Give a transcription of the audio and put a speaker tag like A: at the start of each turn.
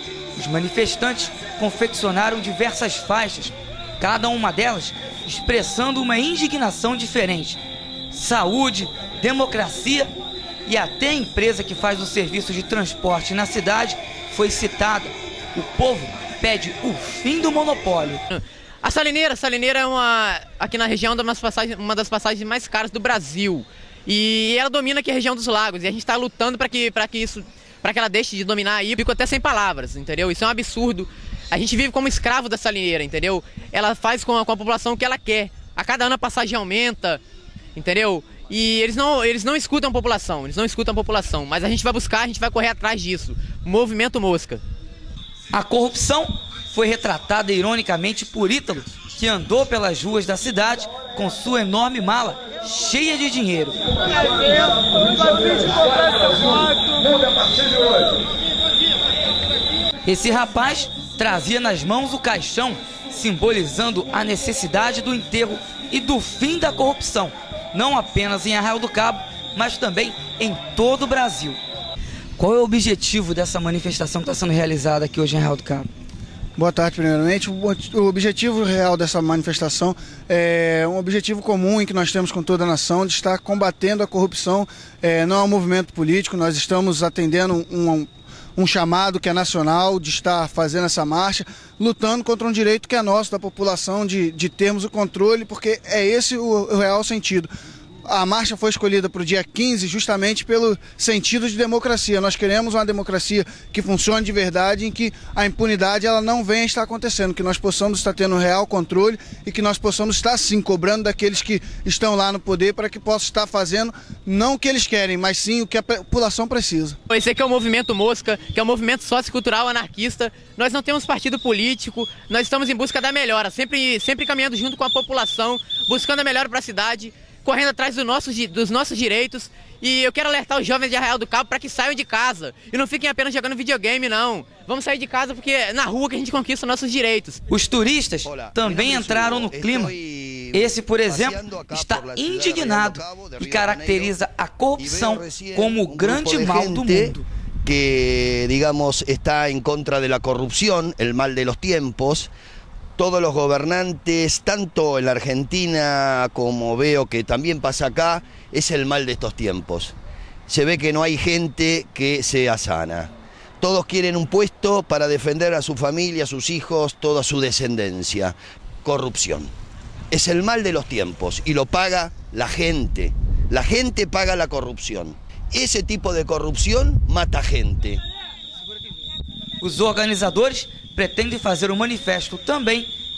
A: Os manifestantes confeccionaram diversas faixas, cada uma delas expressando uma indignação diferente. Saúde, democracia e até a empresa que faz o serviço de transporte na cidade foi citada. O povo pede o fim do monopólio.
B: A salineira, salineira é uma aqui na região uma das passagens, uma das passagens mais caras do Brasil. E ela domina aqui a região dos lagos e a gente está lutando para que que isso para que ela deixe de dominar aí. Fico até sem palavras, entendeu? Isso é um absurdo. A gente vive como escravo da salineira, entendeu? Ela faz com a, com a população o que ela quer. A cada ano a passagem aumenta, entendeu? E eles não, eles não escutam a população, eles não escutam a população, mas a gente vai buscar, a gente vai correr atrás disso. Movimento Mosca.
A: A corrupção foi retratada ironicamente por Ítalo, que andou pelas ruas da cidade com sua enorme mala cheia de dinheiro. Esse rapaz trazia nas mãos o caixão, simbolizando a necessidade do enterro e do fim da corrupção, não apenas em Arraial do Cabo, mas também em todo o Brasil. Qual é o objetivo dessa manifestação que está sendo realizada aqui hoje em Arraial do Cabo?
C: Boa tarde, primeiramente. O objetivo real dessa manifestação é um objetivo comum em que nós temos com toda a nação de estar combatendo a corrupção. É, não é um movimento político, nós estamos atendendo um, um chamado que é nacional de estar fazendo essa marcha, lutando contra um direito que é nosso, da população, de, de termos o controle, porque é esse o, o real sentido. A marcha foi escolhida para o dia 15 justamente pelo sentido de democracia. Nós queremos uma democracia que funcione de verdade, em que a impunidade ela não venha estar acontecendo, que nós possamos estar tendo real controle e que nós possamos estar sim cobrando daqueles que estão lá no poder para que possam estar fazendo não o que eles querem, mas sim o que a população precisa.
B: Esse aqui é o movimento Mosca, que é um movimento sociocultural anarquista. Nós não temos partido político, nós estamos em busca da melhora, sempre, sempre caminhando junto com a população, buscando a melhora para a cidade correndo atrás do nosso, dos nossos direitos. E eu quero alertar os jovens de Arraial do Cabo para que saiam de casa e não fiquem apenas jogando videogame, não. Vamos sair de casa porque é na rua que a gente conquista nossos direitos.
A: Os turistas também entraram no clima. Esse, por exemplo, está indignado e caracteriza a corrupção como o grande mal do mundo.
D: Que, digamos, está em contra da corrupção, o mal de los tiempos. Todos los gobernantes, tanto en la Argentina como veo que también pasa acá, es el mal de estos tiempos. Se ve que no hay gente que sea sana. Todos quieren un puesto para defender a su familia, a sus hijos, toda su descendencia. Corrupción. Es el mal de los tiempos y lo paga la gente. La gente paga la corrupción. Ese tipo de corrupción mata gente.
A: Los organizadores pretende fazer o manifesto também